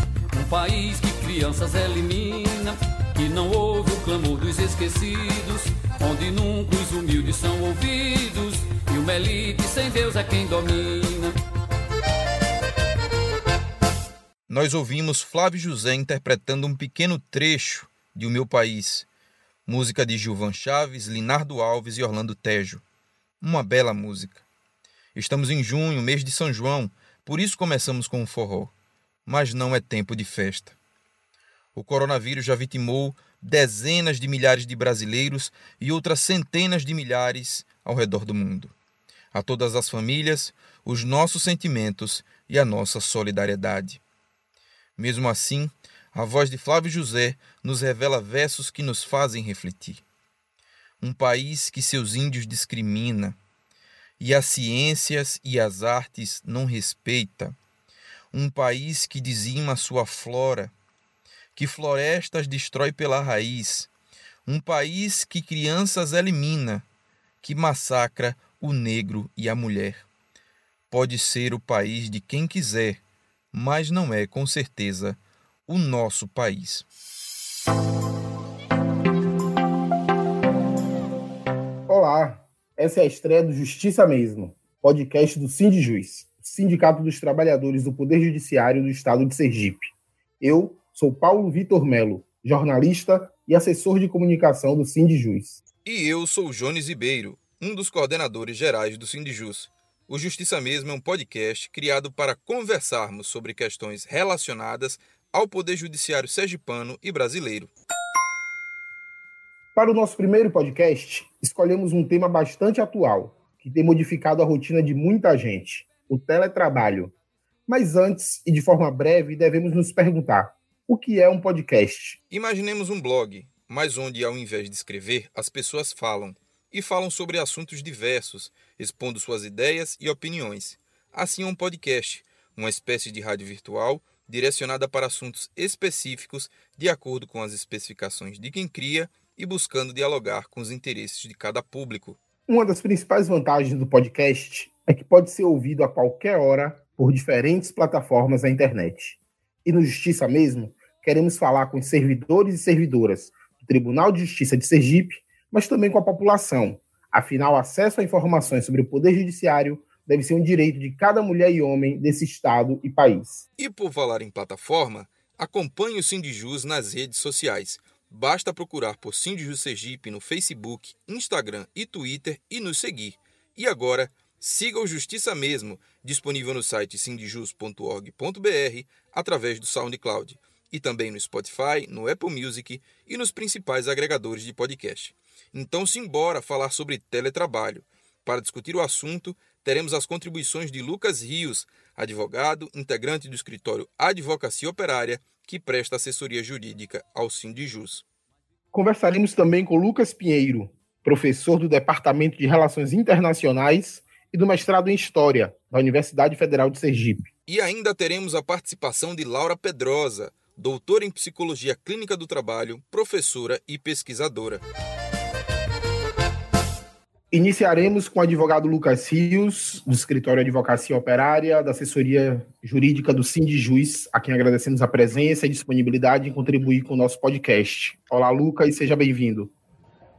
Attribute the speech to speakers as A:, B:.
A: Um país que crianças elimina, que não ouve o clamor dos esquecidos. Onde nunca os humildes são ouvidos. E uma elite sem Deus é quem domina.
B: Nós ouvimos Flávio José interpretando um pequeno trecho de O Meu País, música de Gilvan Chaves, Linardo Alves e Orlando Tejo. Uma bela música. Estamos em junho, mês de São João, por isso começamos com o forró. Mas não é tempo de festa. O coronavírus já vitimou dezenas de milhares de brasileiros e outras centenas de milhares ao redor do mundo. A todas as famílias, os nossos sentimentos e a nossa solidariedade. Mesmo assim, a voz de Flávio José nos revela versos que nos fazem refletir. Um país que seus índios discrimina, e as ciências e as artes não respeita. Um país que dizima sua flora, que florestas destrói pela raiz. Um país que crianças elimina, que massacra o negro e a mulher. Pode ser o país de quem quiser, mas não é com certeza o nosso país.
C: Olá, essa é a estreia do Justiça Mesmo, podcast do Sindjuiz, Sindicato dos Trabalhadores do Poder Judiciário do Estado de Sergipe. Eu sou Paulo Vitor Melo, jornalista e assessor de comunicação do Sindjuiz.
B: E eu sou Jones Ribeiro, um dos coordenadores gerais do Sindjus. O Justiça Mesmo é um podcast criado para conversarmos sobre questões relacionadas ao Poder Judiciário sergipano e brasileiro.
C: Para o nosso primeiro podcast, escolhemos um tema bastante atual, que tem modificado a rotina de muita gente: o teletrabalho. Mas antes, e de forma breve, devemos nos perguntar: o que é um podcast?
B: Imaginemos um blog, mas onde, ao invés de escrever, as pessoas falam. E falam sobre assuntos diversos, expondo suas ideias e opiniões. Assim é um podcast, uma espécie de rádio virtual direcionada para assuntos específicos de acordo com as especificações de quem cria e buscando dialogar com os interesses de cada público.
C: Uma das principais vantagens do podcast é que pode ser ouvido a qualquer hora por diferentes plataformas da internet. E no Justiça mesmo, queremos falar com os servidores e servidoras do Tribunal de Justiça de Sergipe, mas também com a população. Afinal, acesso a informações sobre o Poder Judiciário deve ser um direito de cada mulher e homem desse Estado e país.
B: E por falar em plataforma, acompanhe o Sindijus nas redes sociais. Basta procurar por Sindijus Sergipe no Facebook, Instagram e Twitter e nos seguir. E agora, siga o Justiça Mesmo, disponível no site sindijus.org.br através do SoundCloud e também no Spotify, no Apple Music e nos principais agregadores de podcast. Então, simbora falar sobre teletrabalho. Para discutir o assunto, teremos as contribuições de Lucas Rios, advogado, integrante do escritório Advocacia Operária, que presta assessoria jurídica ao Sindijus.
C: Conversaremos também com Lucas Pinheiro, professor do Departamento de Relações Internacionais e do mestrado em História da Universidade Federal de Sergipe.
B: E ainda teremos a participação de Laura Pedrosa, doutora em Psicologia Clínica do Trabalho, professora e pesquisadora.
C: Iniciaremos com o advogado Lucas Rios, do escritório Advocacia Operária, da assessoria jurídica do Juiz, a quem agradecemos a presença e disponibilidade em contribuir com o nosso podcast. Olá, Lucas, e seja bem-vindo.